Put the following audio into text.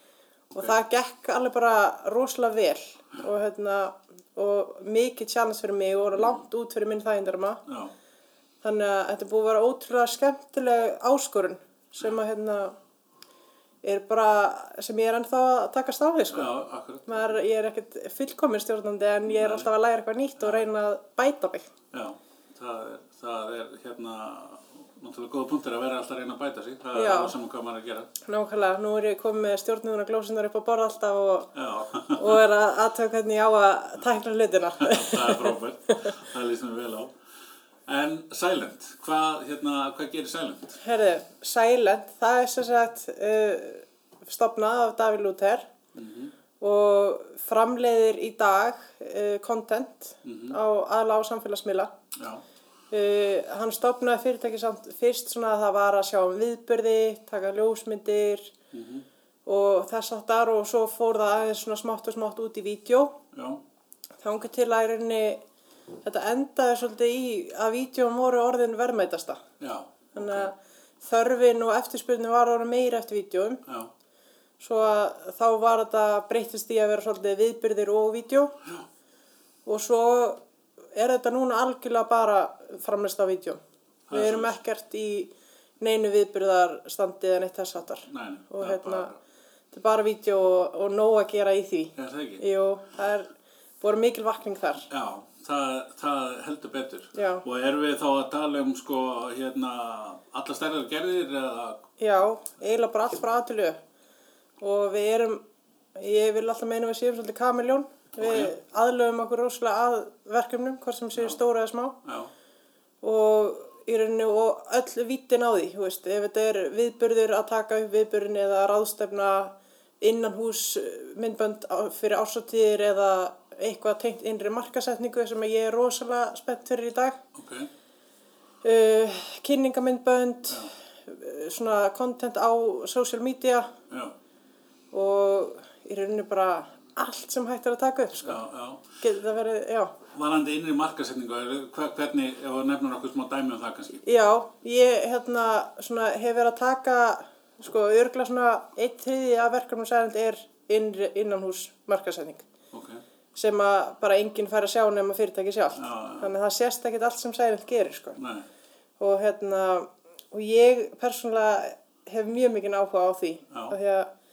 og það gekk alveg bara rosalega vel og hérna, og mikið challenge fyrir mig og langt út fyrir minn þægindarma. já, Þannig að þetta er búið að vera ótrúlega skemmtileg áskorun sem að hérna er bara, sem ég er ennþá að taka stafið sko já, akkurat, maður, ég er ekkert fullkomin stjórnandi en ég er alltaf að læra eitthvað nýtt og reyna að bæta mig. já, það er, það er, hérna, náttúrulega góða punktur að vera alltaf að reyna að bæta sig, það er Já. það sem hvað maður er að gera, Nákvæmlega, nú er ég komið með stjórnunduna glósunar upp á borð alltaf og, já, og er að aðtöða hvernig ég á að tækla hlutina. það er frábært, það lýst mér vel á. En Silent, hvað, hérna, hvað gerir Silent? Herðu, Silent, það er sem sagt uh, stopnað af Davíð Lúther og framleiðir í dag uh, content á aðla á samfélagsmiðla. Já, Uh, hann stopnaði fyrirtæki samt fyrst svona að það var að sjá um viðbyrði, taka ljósmyndir og þess að þar og svo fór það aðeins svona smátt og smátt út í vídeo. já, Það unga til að í rauninni þetta endaði svolítið í að vídjón voru orðin verðmætasta. já, Þannig að þörfin og eftirspurnin var orðin meira eftir vídjón. já, Svo að þá var þetta breytist í að vera svolítið viðbyrðir og vídjó og svo er þetta núna algjörlega bara framleist á vídjó. Það Við er erum ekkert í neinu viðbyrðarstandi en eitt þess hattar. Nei, nei, Og það er hérna, bara- þetta er bara vídjó og, og nóg að gera í því. er það ekki? Jú, það er, voru mikil vakning þar. Já, það, það heldur betur. Já. Og erum við þá að tala um, sko, hérna, alla stærðar gerðir eða, Já, eiginlega bara allt frá aðtölu og við erum, ég vil alltaf meina við séum svolítið kamiljón, við aðlöfum okkur rosalega að verkefnum, hvort sem séu stóra eða smá já, og í rauninu og öll vítin á því, þú veist, ef þetta er viðburður að taka upp viðburðin eða ráðstefna innan hús myndbönd á- fyrir ársatíðir eða eitthvað tengt innri markasetningu sem ég er rosalega spennt fyrir í dag ok, uh, kynningamindbönd, uh, svona content á social media já, og í rauninni bara allt sem hægt er að taka upp, sko. já, já. Getur það verið, já, varandi innri markasetningu, er- hva- hvernig, ef þú nefnir okkur smá dæmi um það kannski? Já, ég hérna, svona, hef verið að taka sko, örgla svona eitt þriði af verkefnum sælend er innri, innanhús markasetning Ok, sem að bara enginn fær að sjá nema fyrirtæki sjálft. Já, já. Þannig að það sést ekkit allt sem sælend gerir sko. nei, Og hérna, og ég persónulega hef mjög mikinn áhuga á því. Já. Af Því að